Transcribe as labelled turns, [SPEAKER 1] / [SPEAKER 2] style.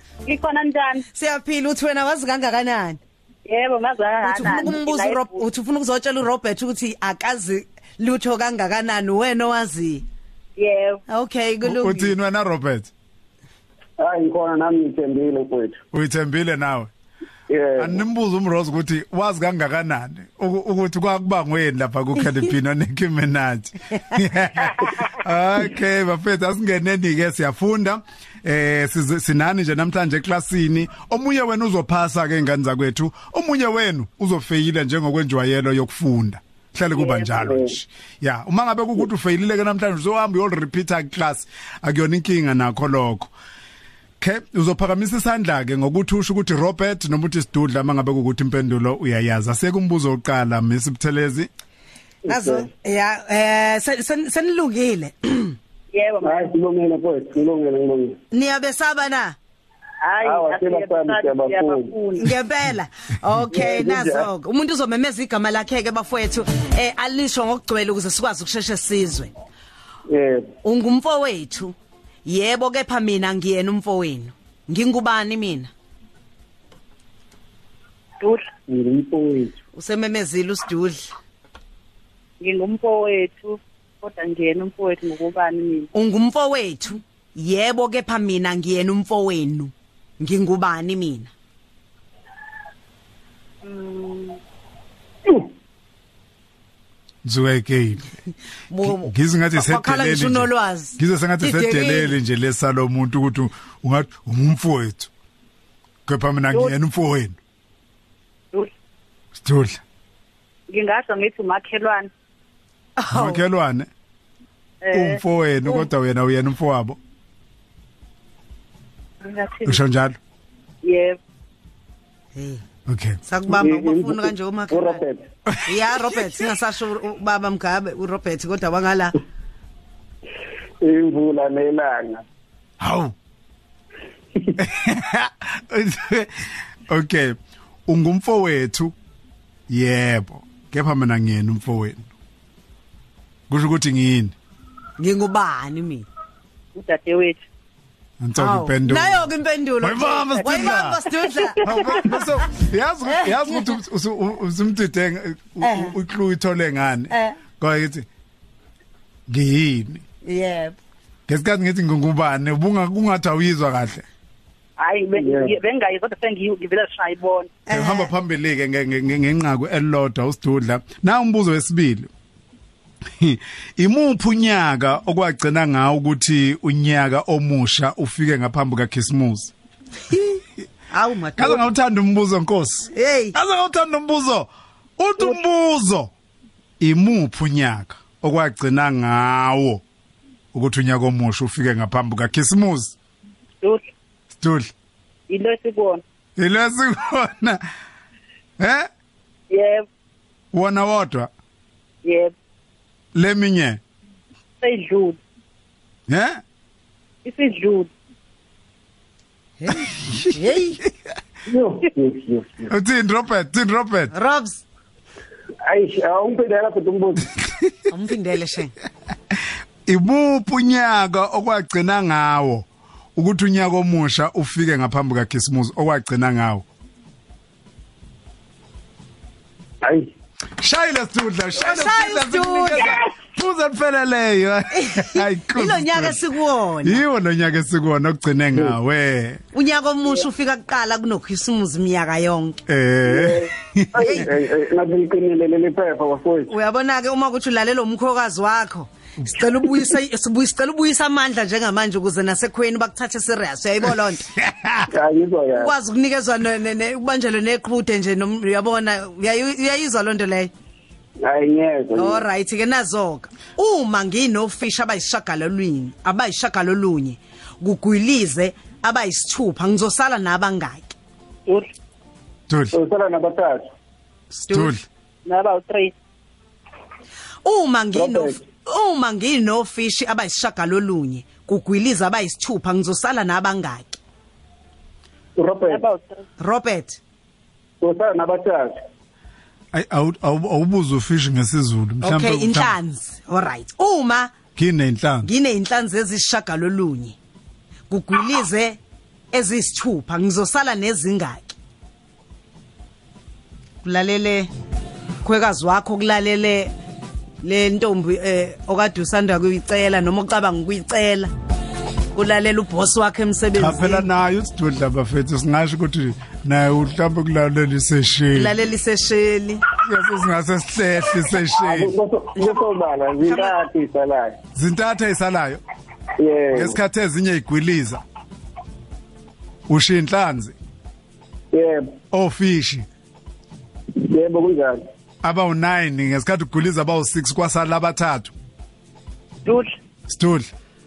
[SPEAKER 1] Ikhona njani?
[SPEAKER 2] Siyaphila uthi wena wazi kangakanani?
[SPEAKER 1] Yebo
[SPEAKER 2] Uthi ufuna
[SPEAKER 1] ngazana.
[SPEAKER 2] ukumbuza uRob uthi ufuna ukuzotshela uRobert ukuthi akazi lutho kangakanani wena owazi.
[SPEAKER 1] Yebo.
[SPEAKER 2] Okay, kulungile.
[SPEAKER 3] Uthini wena Robert?
[SPEAKER 4] hayi ngikhona nami ngithembile mfowethu
[SPEAKER 3] Uyithembile nawe.
[SPEAKER 4] yeah
[SPEAKER 3] Animbuza umrose ukuthi wazi kangakanani uku- ukuthi kwakuba ngweni lapha kuCalipino neNicki Minaj. Okay, bafethu asingeneni ke siyafunda. Eh siz- sinani nje namhlanje eklasini. Omunye wenu uzophasa ke ingane zakwethu, omunye wenu uzofeyila njengokwenjwayelo yokufunda. Hlale kuba
[SPEAKER 4] Yes,
[SPEAKER 3] njalo
[SPEAKER 4] yes.
[SPEAKER 3] nje. ya uma ngabe kukuthi ufeyilile ke namhlanje uzohamba uyol repeater class akuyona inkinga nakho lokho Okay uzophakamisa isandla ke ngokuthi usho ukuthi Robert noma uthi Sidudla uma ngabe kukuthi impendulo uyayaza sekumbuzo oqala Miss Buthelezi
[SPEAKER 2] Nazo yeah eh sen- sen- senilungile.
[SPEAKER 1] Yebo. ma-
[SPEAKER 4] hayi silungele mfowethu silungele ngilungile
[SPEAKER 2] Niyabesaba na?
[SPEAKER 1] Hayi.
[SPEAKER 4] Hawa,
[SPEAKER 1] asiyabasabi,
[SPEAKER 4] siyabasabi, siyabafuna.
[SPEAKER 1] siyabafuna.
[SPEAKER 2] Ngempela. Okay
[SPEAKER 4] Yeah, kunjalo.
[SPEAKER 2] nazo. Umuntu uzomemeza igama lakhe ke bafowethu eh alisho ngokugcwele ukuze sikwazi ukusheshshe sizwe.
[SPEAKER 4] yebo
[SPEAKER 2] Ungumfo wethu. Yebo kepha mina ngiyena umfo wenu. Ngingubani mina?
[SPEAKER 1] Dudla.
[SPEAKER 4] ngimfowethu
[SPEAKER 2] Usememezile uSidudla.
[SPEAKER 1] Ngingumfowethu kodwa ngiyena umfowethu ngokubani mina?
[SPEAKER 2] Ungumfo wethu. Yebo kepha mina ngiyena umfo wenu. Ngingubani mina?
[SPEAKER 3] Zuwe again
[SPEAKER 2] Bo-
[SPEAKER 3] ngize ngathi
[SPEAKER 2] Wakhala
[SPEAKER 3] sedeleli
[SPEAKER 2] Oh, ngisho
[SPEAKER 3] nje.
[SPEAKER 2] unolwazi.
[SPEAKER 3] ngize sengathi
[SPEAKER 2] Didekile.
[SPEAKER 3] sedeleli nje lesalomuntu ukuthi ungathi umfowethu kepha mina ngiyena umfowenu
[SPEAKER 1] Dudla.
[SPEAKER 3] Sidudla
[SPEAKER 1] Ngingasho ngithi umakhelwane.
[SPEAKER 2] Awu.
[SPEAKER 3] umakhelwane
[SPEAKER 1] Eh.
[SPEAKER 3] umfowenu
[SPEAKER 2] um.
[SPEAKER 3] kodwa wena uyena umfowabo
[SPEAKER 1] ngingathini?
[SPEAKER 3] usho njalo
[SPEAKER 1] Eh, Yebo.
[SPEAKER 2] Hey,
[SPEAKER 3] okay
[SPEAKER 2] Sakubamba
[SPEAKER 4] Ngi-
[SPEAKER 2] ubafuna kanje umakhelwane.
[SPEAKER 4] Eh, uRobert
[SPEAKER 2] Ya Robert singasasho u- ubaba Mgabe uRobert kodwa wangala.
[SPEAKER 4] imvula nelanga
[SPEAKER 3] Haw. Okay. Ungumfo wethu. Yebo. Kepha mina ngiyena umfo wenu. Kusho ukuthi ngiyini?
[SPEAKER 2] Ngingubani mina?
[SPEAKER 1] Udadewethu.
[SPEAKER 3] Antsongi
[SPEAKER 2] Awu.
[SPEAKER 3] impendulo.
[SPEAKER 2] Nayo ke impendulo.
[SPEAKER 3] Wayibamba, Sidudla.
[SPEAKER 2] Wayibamba Sidudla.
[SPEAKER 3] Hawu, ba- Bese yazi ukuthi- yazi ukuthi usu- u- usimdide nge- u-
[SPEAKER 2] Eh.
[SPEAKER 3] u- uClue ithole ngani?
[SPEAKER 2] Eh.
[SPEAKER 3] Ngoba yithi ngiyini?
[SPEAKER 2] Yebo.
[SPEAKER 3] Ngesikhathi ngithi ngingubani ubunga kungathi awuyizwa kahle.
[SPEAKER 1] Hayi
[SPEAKER 4] Yebo.
[SPEAKER 1] bengayi kodwa sengiyivela shayibona.
[SPEAKER 2] Eh.
[SPEAKER 3] ehamba phambili ke nge- nge- nge- ngenqaku elilodwa usidudla na umbuzo wesibili imuphi unyaka okwagcina ngawo ukuthi unyaka omusha ufike ngaphambi kaChristmas
[SPEAKER 2] Awu
[SPEAKER 3] kaze
[SPEAKER 2] madodana.
[SPEAKER 3] ngawuthanda umbuzo nkosi
[SPEAKER 2] Hey.
[SPEAKER 3] kaze ngawuthanda umbuzo uthi umbuzo imuphi unyaka okwagcina ngawo ukuthi unyaka omusha ufike ngaphambi kaChristmas
[SPEAKER 1] Dudla.
[SPEAKER 3] sidudla
[SPEAKER 1] Yilo sikubona.
[SPEAKER 3] yilesi kona eh
[SPEAKER 1] Yebo.
[SPEAKER 3] wona wodwa
[SPEAKER 1] Yebo.
[SPEAKER 3] leminye
[SPEAKER 1] Seyidlule.
[SPEAKER 3] Eh?
[SPEAKER 1] Isidlule.
[SPEAKER 2] Hey.
[SPEAKER 4] yo yo yo yo.
[SPEAKER 3] Uthini Robert? Uthini Robert?
[SPEAKER 2] Robs
[SPEAKER 4] ayi awungiphendela futhi umbuzo
[SPEAKER 2] umphindele she.
[SPEAKER 3] Ibuphi unyaka okwagcina ngawo ukuthi unyaka omusha ufike ngaphambi kaChristmas okwagcina ngawo?
[SPEAKER 4] hayi
[SPEAKER 3] Shayile Sidudla,
[SPEAKER 2] Shaya
[SPEAKER 3] shayile
[SPEAKER 2] uSidudla.
[SPEAKER 3] Buza lipheleleyo. Hayi cool.
[SPEAKER 2] Ilo nyaka sikuwona.
[SPEAKER 3] Yiwo lo nyaka esikona eh, ogcine ngawe.
[SPEAKER 2] Unyaka omusha ufika kuqala kunokhisimusi minyaka yonke.
[SPEAKER 3] Eh.
[SPEAKER 4] ayi ngabe ngiqinelele lephepha bafowethu
[SPEAKER 2] Uyabona ke uma kuthi ulalela umkhokazi wakho. Sicela ubuyisa sibuyi sicela ubuyisa amandla njengamanje ukuze nasekhweni bakuthathe serious uyayibona lonto.
[SPEAKER 4] hayi ngizwa yazi
[SPEAKER 2] Ukwazi ukunikezwa ne- ne- ne- ukubanjelwe neqhude nje nom- uyabona uyayi- uyayizwa lonto leyo.
[SPEAKER 4] hayi ngiyezwa
[SPEAKER 2] All right ke nazoka. Uma nginofisha abayishagalolwini, abayishagalolunye, kugwilize abayisithupha ngizosala nabangaki.
[SPEAKER 1] Dudla.
[SPEAKER 3] Dudla.
[SPEAKER 4] sosala nabathathu
[SPEAKER 3] Dudla.
[SPEAKER 1] Naba u3.
[SPEAKER 2] Uma ngino
[SPEAKER 4] Robert.
[SPEAKER 2] uma nginofishi abayishagalolunye, kugwiliza abayisithupha ngizosala nabangaki.
[SPEAKER 4] uRobert
[SPEAKER 1] Naba u3.
[SPEAKER 2] Robert
[SPEAKER 4] sosala nabathathu
[SPEAKER 3] Ayi, awu- awu- awubuze ufishi ngesizulu mhlawumbe-
[SPEAKER 2] okay
[SPEAKER 3] mhlawumbe-
[SPEAKER 2] inhlanzi all right uma
[SPEAKER 3] nginenhlanzi
[SPEAKER 2] ngineyinhlanzi ezisishagalolunye kugwilize ezisithupha ngizosala nezingaki kulalele khwekazi wakho kulalele le ntombi eh okade usanda kuyicela noma ucabanga ukuyicela kulalela ubhosi wakhe
[SPEAKER 3] cha phela
[SPEAKER 2] emsebenzini
[SPEAKER 3] nayo isidudla bafethu singasho ukuthi naye mhlawumbe kulalela isesheli
[SPEAKER 2] kulalela isesheli
[SPEAKER 3] singase sihlehle isesheli
[SPEAKER 4] kusobala zintathu isalayo
[SPEAKER 3] zintatha isalayo
[SPEAKER 4] yebo
[SPEAKER 3] ngesikhathi ezinye igwiliza ushiya inhlanzi
[SPEAKER 4] yebo
[SPEAKER 3] ofishi
[SPEAKER 4] yebo kunjani
[SPEAKER 3] abawu-9 ngesikhathi ugwiliza abawu-6 kwasala abathathu
[SPEAKER 1] dudla
[SPEAKER 3] sidudla